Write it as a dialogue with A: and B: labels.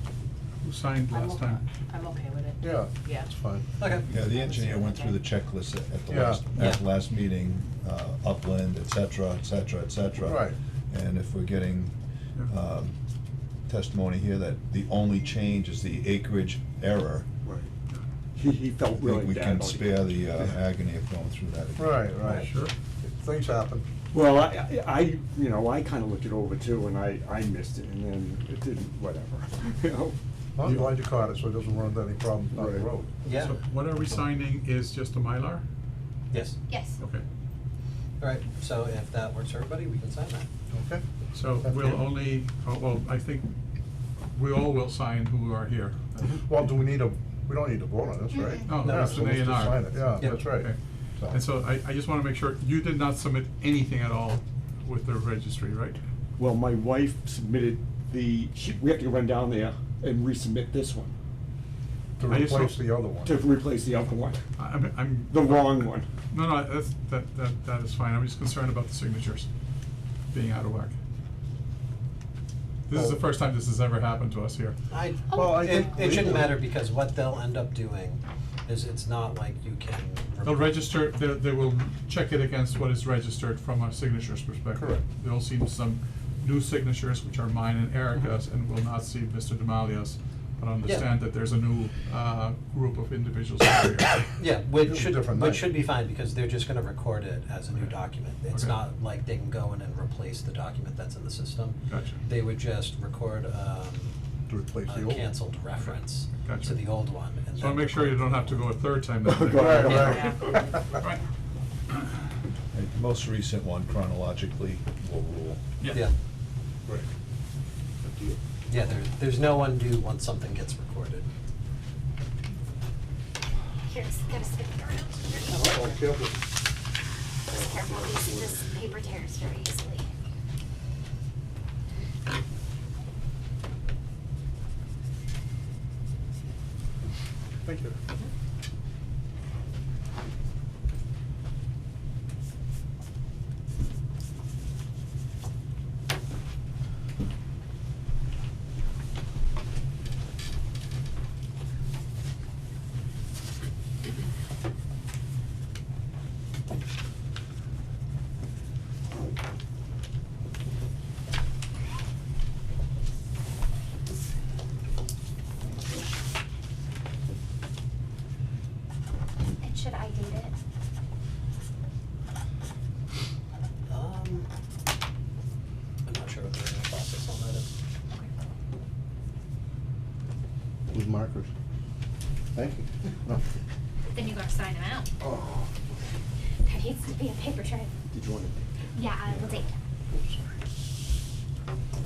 A: who signed
B: I'm
A: last
B: okay-
A: time?
B: I'm okay with it.
C: Yeah.
B: Yeah.
C: It's fine.
D: Okay.
E: Yeah, the engineer went through the checklist at at the
C: Yeah.
E: last, at the last meeting, uh, upland, et cetera, et cetera, et cetera.
C: Right.
E: And if we're getting
A: Yeah.
E: um, testimony here that the only change is the acreage error,
C: Right.
F: He, he
E: I
F: felt
E: think
F: really
E: we
F: bad
E: can
F: about it.
E: spare the uh, agony of going through that again.
C: Right, right.
A: Sure.
C: Things happen.
F: Well, I, I, you know, I kinda looked it over too, and I, I missed it, and then it didn't, whatever, you know?
C: I'm glad you caught it, so it doesn't run into any problems down the
F: Right.
C: road.
D: Yeah,
A: So what are we signing is just a Mylar?
D: yes,
G: Yes.
A: Okay,
D: all right, so if that works for everybody, we can sign that.
C: Okay?
A: so we'll only, oh, well, I think we all will sign who are here.
C: Mm-hmm. Well, do we need a, we don't need to vote on this, right?
G: Mhm.
A: No,
C: Yeah,
A: it's an
C: so
A: A
C: let's
A: and
C: just
A: R.
C: sign it. Yeah,
D: Yeah.
C: that's right.
A: Okay. And so I, I just wanna make sure, you did not submit anything at all with the registry, right?
F: Well, my wife submitted the, she, we have to run down there and resubmit this one,
C: To
A: I just
C: replace
A: don't-
C: the other one.
F: to replace the other one,
A: I- I'm, I'm.
F: the wrong one.
A: No, no, that's, that, that, that is fine, I'm just concerned about the signatures being out of whack. This is the
C: Oh.
A: first time this has ever happened to us here.
D: I,
C: Well, I
D: it,
C: think
D: it shouldn't
C: legally-
D: matter, because what they'll end up doing is it's not like you can.
A: They'll register, they, they will check it against what is registered from a signatures perspective.
C: Correct.
A: They'll see some new signatures, which are mine and Erica's,
D: Mhm.
A: and will not see Mr. Demalia's, but
D: Yeah.
A: understand that there's a new, uh, group of individuals out here.
D: Yeah,
C: It'll
D: which
C: be
D: should,
C: different
D: which
C: night.
D: should be fine, because they're just gonna record it as a new
A: Okay.
D: document. It's
A: Okay.
D: not like they can go in and replace the document that's in the system.
A: Gotcha.
D: They would just record, um,
C: To replace the
D: a
C: old. one.
D: canceled reference
A: Gotcha.
D: to the old one, and then.
A: So I'll make sure you
D: record
A: don't have to
D: the new
A: go a
D: one.
A: third time that
F: Right,
A: day.
C: Right,
A: Right.
C: right.
E: Right, The most recent one chronologically will rule.
D: Yeah,
C: Right. Good deal.
D: yeah, there, there's no undo once something gets recorded.
G: Here, it's gotta stick it around.
C: Oh, careful.
G: Just careful, these, this paper tears very easily.
C: Thank you.
G: And should I date it?
D: Um, I'm not sure what the original process on that is.
C: With markers. Thank you. No.
G: Then you gotta sign them out.
C: Oh,
G: There needs to be a paper trail.
C: did you want to?
G: Yeah, I will date it.